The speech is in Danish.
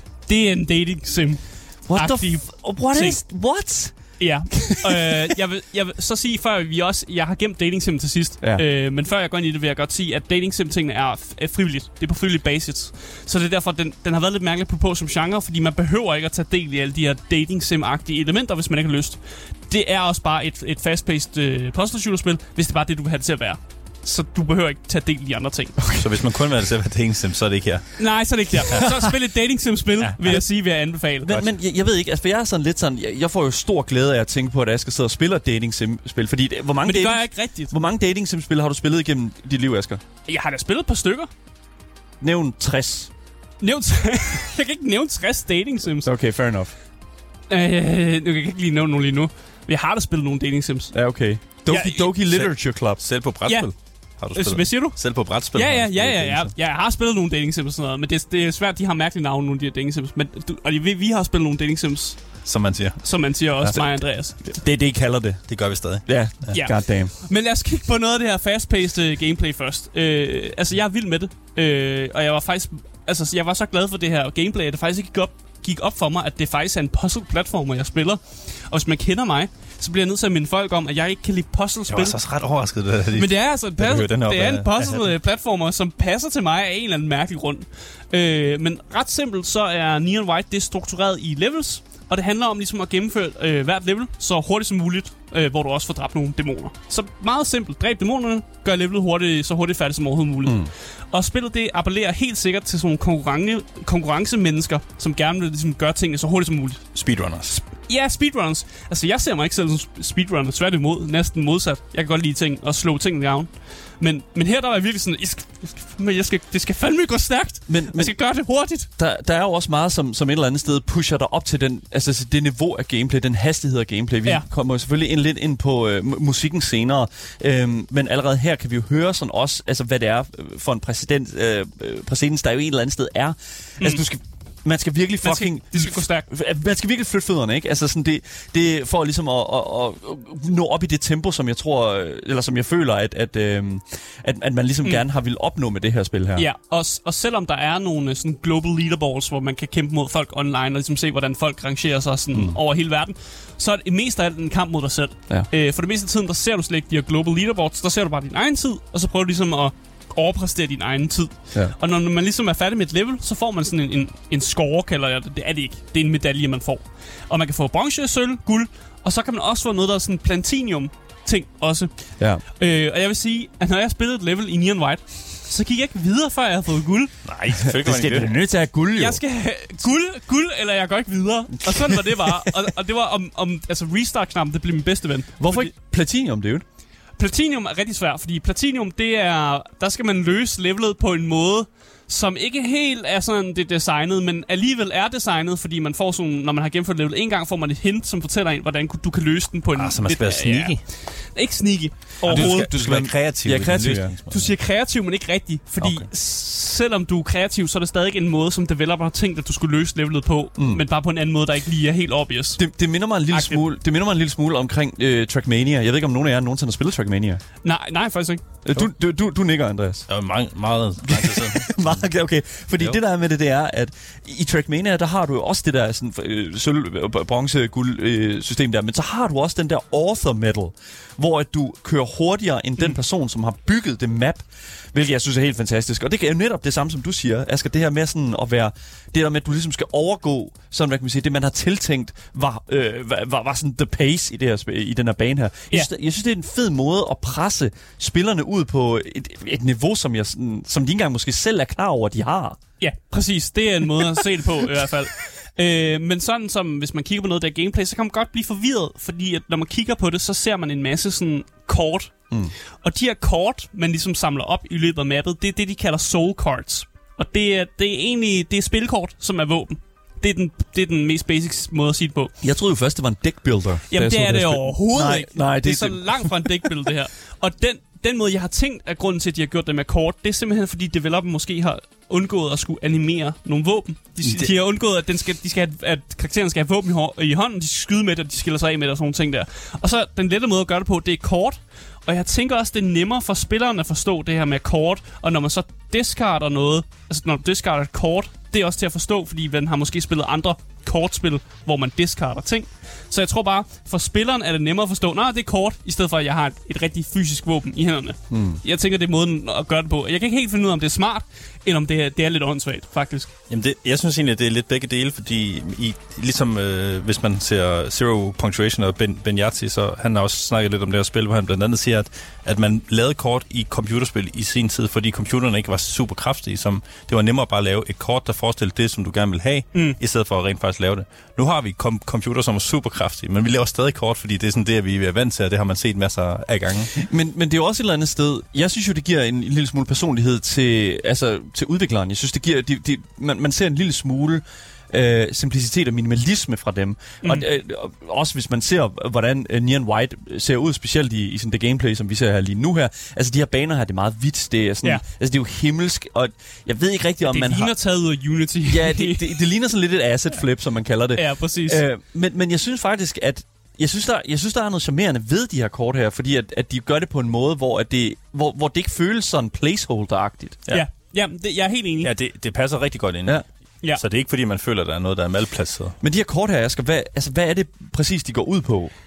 det er en dating sim. What the f- What is... What? Ja. øh, jeg, vil, jeg vil så sige, før vi også... Jeg har gemt dating sim til sidst. Ja. Øh, men før jeg går ind i det, vil jeg godt sige, at dating sim tingene er, er frivilligt. Det er på frivillig basis. Så det er derfor, den, den har været lidt mærkelig på, på som genre, fordi man behøver ikke at tage del i alle de her dating sim-agtige elementer, hvis man ikke har lyst. Det er også bare et, et fast-paced øh, puzzle shooter-spil, hvis det er bare det, du vil have det til at være. Så du behøver ikke tage del i de andre ting. Så hvis man kun vil have det dating sim, så er det ikke her. Nej, så er det ikke der. Så spil et dating sim-spil, Ja. ja. vil jeg sige, vil jeg anbefale. Men, men jeg, jeg ved ikke, altså for jeg er sådan lidt sådan, jeg, jeg får jo stor glæde af at tænke på, at Asger sidder og spiller et dating sim-spil, fordi det, hvor mange, men det gør dating, jeg ikke rigtigt. hvor mange dating sim-spil har du spillet igennem dit liv, Asger? Jeg har da spillet et par stykker. Nævn 60. Nævnt, jeg kan ikke nævne 60 dating sims. Okay, fair enough. Øh, nu kan jeg ikke lige nævne nogen lige nu. Jeg har da spillet nogle dating sims. Ja, okay. Doki, Ja, Doki Literature Club. Selv på brætspil. Har du Øh, spillet? Hvad siger du? Selv på brætspil? Ja, ja, ja, ja, ja, ja. Jeg har spillet nogle dating sims og sådan noget, men det, det er svært, de har mærkelige navne, nogle af de her dating sims. Men du, og vi, vi har spillet nogle dating sims, Som man siger. som man siger også, Ja. mig og Andreas. Det er det, I kalder det. Det gør vi stadig. Ja, Ja. god damn. Men lad os kigge på noget af det her fast-paced øh, gameplay først. Øh, altså, jeg er vild med det. Øh, og jeg var faktisk... Altså, jeg var så glad for det her gameplay, at det faktisk ikke gik op, gik op for mig, at det faktisk er en puzzle-platformer, jeg spiller. Og hvis man kender mig, så bliver jeg nødt til at minde folk om, at jeg ikke kan lide Jeg puzzle-spil. var så også ret overrasket. Jeg lige... Men det er altså et op det er en puzzle-platformer, som passer til mig af en eller anden mærkelig grund. Øh, men ret simpelt, så er Neon White det er struktureret i levels, og det handler om ligesom at gennemføre øh, hvert level så hurtigt som muligt, øh, hvor du også får dræbt nogle dæmoner. Så meget simpelt. Dræb dæmonerne, gør levelet hurtigt, så hurtigt færdigt som overhovedet muligt. Mm. Og spillet det appellerer helt sikkert til sådan nogle konkurrence, konkurrencemennesker, som gerne vil ligesom, gøre tingene så hurtigt som muligt. Speedrunners. Ja, speedruns. Altså, jeg ser mig ikke selv som sp- speedrunner. Tværtimod, næsten modsat. Jeg kan godt lide ting og slå ting down. Men, men her der var jeg virkelig sådan, jeg skal, jeg skal, men jeg skal, det skal fandme gå stærkt. Men, Jeg men skal gøre det hurtigt. der, der er jo også meget, som, som et eller andet sted pusher dig op til den, altså det niveau af gameplay, den hastighed af gameplay. Vi Ja. kommer jo selvfølgelig ind, lidt ind på øh, mu- musikken senere, øhm, men allerede her kan vi jo høre sådan også, altså hvad det er øh, for en præsident, øh, øh, præcedens, der jo et eller andet sted er. Mm. Altså du skal man skal virkelig Man skal, fucking... det skal gå stærkt. Man skal virkelig flytte fødderne, ikke? Altså sådan det, det for ligesom at, at, at, nå op i det tempo, som jeg tror, eller som jeg føler, at, at, øh, at, at man ligesom mm. gerne har vil opnå med det her spil her. Ja, og, og selvom der er nogle øh, sådan global leaderboards, hvor man kan kæmpe mod folk online, og ligesom se, hvordan folk rangerer sig sådan mm. over hele verden, så er det mest af alt en kamp mod dig selv. Ja. Øh, for det meste af tiden, der ser du slet ikke de her global leaderboards, der ser du bare din egen tid, og så prøver du ligesom at overpræstere din egen tid. Ja. Og når man ligesom er færdig med et level, så får man sådan en, en, en score, kalder jeg det. Det er det ikke. Det er en medalje, man får. Og man kan få bronze, sølv, guld, og så kan man også få noget, der er sådan platinium ting også. ja. Øh, og jeg vil sige, at når jeg spillede et level i Neon White, så gik jeg ikke videre, før jeg havde fået guld. Nej, selvfølgelig Det skal du ikke det. nødt til at have guld, jo. Jeg skal have guld, guld, eller jeg går ikke videre. Og sådan var det bare. Og, og det var om, om altså restart-knappen, det blev min bedste ven. Hvorfor Fordi ikke Platinum, dude? Platinum er rigtig svært, fordi Platinum, det er, der skal man løse levelet på en måde, som ikke helt er sådan det er designet, men alligevel er designet, fordi man får sådan, når man har gennemført level en gang, får man et hint, som fortæller en, hvordan du kan løse den på en... Ah, så man skal være sneaky. Ja, ikke sneaky Du overhovedet. skal, du skal være kreativ. Ja, kreativ, ja. Du siger kreativ, men ikke rigtig. Fordi Okay. selvom du er kreativ, så er det stadig en måde, som developer har tænkt, at du skulle løse levelet på. Mm. Men bare på en anden måde, der ikke lige er helt obvious. Det, det, minder mig en lille Agtigt. smule, det minder mig en lille smule omkring øh, Trackmania. Jeg ved ikke, om nogen af jer nogensinde har spillet Trackmania. Nej, nej, faktisk ikke. Øh, Du, du, du, du nikker, Andreas. Var meget, meget lang tid siden. Meget okay, okay. Fordi jo. Det der er med det, det er, at i Trackmania, der har du jo også det der sådan, øh, sølv, øh, bronze, guld øh, system der, men så har du også den der author medal, hvor at du kører hurtigere end den person, som har bygget det map, hvilket jeg synes er helt fantastisk. Og det er jo netop det samme, som du siger, Asger, det her med sådan at være, det der med, at du ligesom skal overgå, sådan hvad kan man sige, det man har tiltænkt, var, øh, var, var, var sådan the pace i, det her, i den her bane her. Jeg, Ja. synes, jeg synes, det er en fed måde at presse spillerne ud på et, et niveau, som, jeg, sådan, som de ikke engang måske selv er klar over, de har. Ja, præcis. Det er en måde at se det på, i hvert fald. Øh, men sådan som, hvis man kigger på noget af det gameplay, så kan man godt blive forvirret, fordi at når man kigger på det, så ser man en masse sådan kort. Mm. Og de her kort, man ligesom samler op i løbet af mappet, det er det, de kalder soul cards. Og det er, det er egentlig det er spilkort, som er våben. Det er, den, det er den mest basic måde at sige det på. Jeg troede jo først, det var en deckbuilder. Jamen, det er det spil. overhovedet nej, ikke. Nej, det, det er så langt fra en dækbillede, det her. Og den, den måde, jeg har tænkt, at grunden til, at de har gjort det med kort, det er simpelthen, fordi developer måske har undgået at skulle animere nogle våben. De, Det- de har undgået, at, den skal, de skal have, at karakteren skal have våben i, hår- i hånden, de skal skyde med det, og de skiller sig af med det og sådan nogle ting der. Og så den lette måde at gøre det på, det er kort. Og jeg tænker også, det er nemmere for spilleren at forstå det her med kort. Og når man så discarder noget, altså når du discarder et kort, det er også til at forstå, fordi man har måske spillet andre kortspil, hvor man discarder ting. Så jeg tror bare, for spilleren er det nemmere at forstå, nej, det er kort, i stedet for at jeg har et, et rigtig fysisk våben i hænderne. Mm. Jeg tænker, det er måden at gøre det på. Jeg kan ikke helt finde ud af, om det er smart, eller om det er, det er lidt åndssvagt, faktisk. Jamen det, jeg synes egentlig, at det er lidt begge dele, fordi i, ligesom øh, hvis man ser Zero Punctuation og Ben, ben Yatzy, så han har også snakket lidt om det her spil, hvor han blandt andet siger, at, at man lavede kort i computerspil i sin tid, fordi computerne ikke var super kraftige, som det var nemmere bare at lave et kort, der forestillede det, som du gerne vil have, mm. i stedet for at rent faktisk lave det. Nu har vi kom- computer, som er super kraftige, men vi laver stadig kort, fordi det er sådan det, vi er vant til, og det har man set masser af gange. Men, men det er jo også et eller andet sted. Jeg synes jo, det giver en, en lille smule personlighed til, altså, til udvikleren. Jeg synes, det giver... De, de, man, man ser en lille smule øh, simplicitet og minimalisme fra dem. Mm. Og, øh, og også hvis man ser, hvordan øh, Neon White ser ud, specielt i, i sådan det gameplay, som vi ser her lige nu her. Altså, de her baner her, det er meget hvidt. Det er, sådan, Ja. altså, det er jo himmelsk, og jeg ved ikke rigtigt, om Det man ligner har... taget ud af Unity. Ja, det, det, det ligner sådan lidt et asset flip, som man kalder det. ja, præcis. Øh, men, men jeg synes faktisk, at jeg synes, der, jeg synes, der er noget charmerende ved de her kort her, fordi at, at de gør det på en måde, hvor, at det, hvor, hvor det ikke føles sådan placeholder-agtigt. ja. ja. Ja det, jeg er helt enig. Ja, det, det passer rigtig godt ind. Ja. Ja. Så det er ikke, fordi man føler, at der er noget, der er malplaceret. Men de her kort her, Asger, hvad, altså, hvad er det præcis, de går ud på?